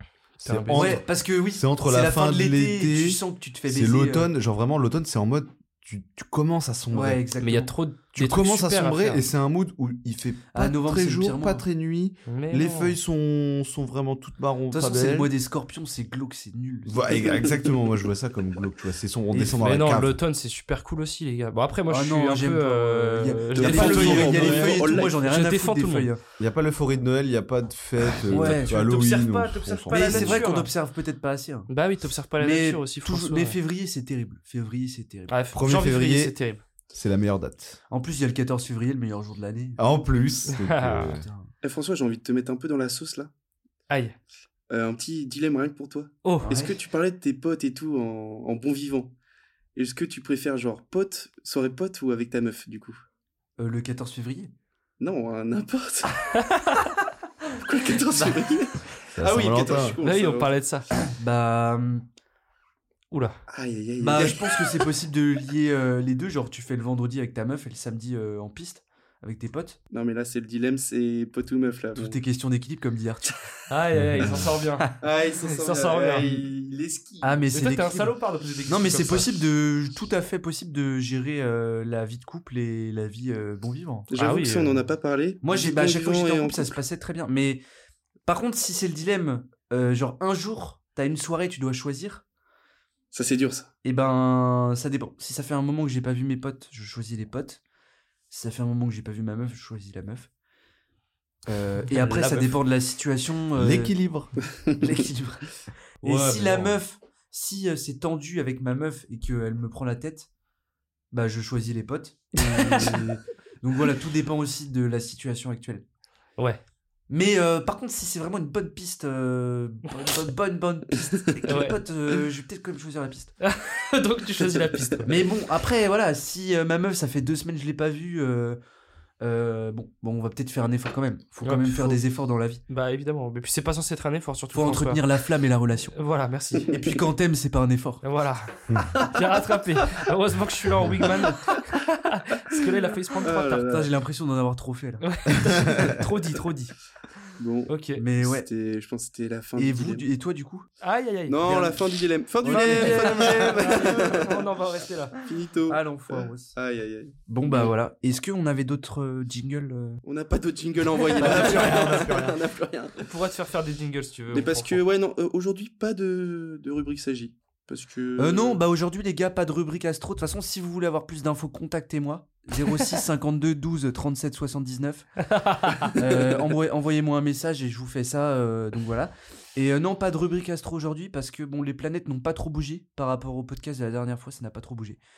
C'est un baiser. entre- Ouais, parce que oui. c'est entre la, fin de l'été, tu sens que tu te fais baiser. c'est l'automne. Genre vraiment, l'automne, c'est en mode tu, tu commences à euh, sombrer. Ouais, exactement. Mais il y a trop de. Tu des trucs commences à super sombrer faire. et c'est un mood où il fait Ah, pas novembre, c'est très le jour, pire mois, pas hein. très nuit. Mais Les non. feuilles sont, sont vraiment toutes marron. De toute pas façon, c'est le belles. mois des scorpions, c'est glauque, c'est nul. Ouais, exactement, moi je vois ça comme glauque, tu vois. C'est son, on Et- descend dans Mais la non, cave. l'automne, c'est super cool aussi, les gars. Bon, après, moi, Ah je suis non, un j'aime peu. pas, euh, il y a- je Il y a J'aime pas pas le le feuille, moment, il y a hein. les ouais. feuilles et tout, Online. moi j'en ai Oh Je rien à défends foutre des tout le monde. feuilles. hein. Il n'y a pas l'euphorie de Noël, il n'y a pas de fête. euh, Ouais, tu Halloween, t'observes pas, on- t'observes on s'en pas la Mais fout. c'est vrai nature. qu'on n'observe peut-être pas assez. hein. Bah oui, t'observes pas la nature aussi, toujours- François. mais ouais. février, c'est terrible. Février, c'est terrible. Bref, 1er janvier, février, février, c'est terrible. C'est la meilleure date. En plus, il y a le 14 février, le meilleur jour de l'année. Ah, En plus. donc, Ah. euh, Putain. Eh, François, j'ai envie de te mettre un peu dans la sauce, là. Aïe. Euh, un petit dilemme rien que pour toi. Oh. Est-ce que tu parlais de tes potes et tout en, en bon vivant Est-ce que tu préfères genre pote, soirée pote ou avec ta meuf du coup Euh, le 14 février Non, hein, n'importe. Pourquoi le 14 février Ah c'est la Saint-Valentin. con, Bah oui, ça on va. parlait de ça. Bah. hum, Oula. Aïe, aïe, aïe. Bah, aïe. je pense que c'est possible de lier euh, les deux. Genre, tu fais le vendredi avec ta meuf et le samedi euh, en piste avec tes potes. Ah, Non, mais là, c'est le dilemme, c'est pote ou meuf là. Tout est question d'équilibre, comme dit Arthur. Aïe, aïe, aïe, il s'en sort bien. Ah, il s'en Il sort, s'en sort bien. bien. Il il esquive. Ah, mais Mais c'est toi, t'es un l'équilibre. salopard de poser des questions Non, mais comme c'est ça. possible de. Tout à fait possible de gérer euh, la vie de couple et la vie euh, bon vivant. J'avoue Ah oui, que ça, on euh. n'en a pas parlé. Moi, j'ai, bah, à chaque fois que Bon j'étais en vivant et couple, ça se passait très bien. Mais par contre, si c'est le dilemme, euh, genre un jour, t'as une soirée, tu dois choisir, Ça, c'est dur ça. et ben ça dépend. Si ça fait un moment que j'ai pas vu mes potes, je choisis les potes. Si ça fait un moment que j'ai pas vu ma meuf, je choisis la meuf. Euh, et après, La ça meuf. dépend de la situation. euh, L'équilibre. l'équilibre. et Ouais, si mais la bon. meuf, si euh, c'est tendu avec ma meuf et qu'elle me prend la tête, bah je choisis les potes. Et- Donc voilà, tout dépend aussi de la situation actuelle. Ouais. Mais euh, par contre, si c'est vraiment une bonne piste, euh, bonne, bonne, bonne, bonne piste, avec les Ouais. potes, euh, je vais peut-être quand même choisir la piste. Donc, tu choisis la piste. Mais bon, après, voilà, si euh, ma meuf, ça fait deux semaines je l'ai pas vue, euh, euh, bon, bon, on va peut-être faire un effort quand même. Faut quand Ouais, même puis faire faut- des efforts dans la vie. Bah, évidemment. Mais puis, c'est pas censé être un effort, surtout. Faut quand on entretenir la flamme et la relation. peut- Voilà, merci. Et puis quand t'aimes, c'est pas un effort. Voilà. J'ai rattrapé. Heureusement que je suis là en Wigman. Parce que là, il a failli se prendre trois Ah là tartes. là. Putain, j'ai l'impression d'en avoir trop fait là. Trop dit, trop dit. Bon, Ok. Mais ouais. c'était- je pense que c'était la fin Et du vous, dilemme. du- et toi du coup Aïe, aïe, aïe. Non, Merde. la fin du dilemme. Fin du Voilà. dilemme, fin du dilemme. On en va en rester là. Finito. Ah l'enfoirose. Aïe, aïe, aïe. Bon bah voilà. Est-ce qu'on avait d'autres euh, jingles euh On n'a pas de jingle envoyé là. on n'a plus rien. Euh, On pourra te faire faire des jingles si tu veux. Mais on parce que, comprend. ouais, non, euh, aujourd'hui, pas de, de rubrique s'agit. Parce que. Euh, Non, bah aujourd'hui les gars, pas de rubrique astro. De toute façon, si vous voulez avoir plus d'infos, contactez-moi. 06 52 12 37 79. Euh, envoie- Envoyez-moi un message et je vous fais ça. euh, donc voilà. Et euh, non, pas de rubrique astro aujourd'hui parce que bon, les planètes n'ont pas trop bougé par rapport au podcast de la dernière fois. Ça n'a pas trop bougé.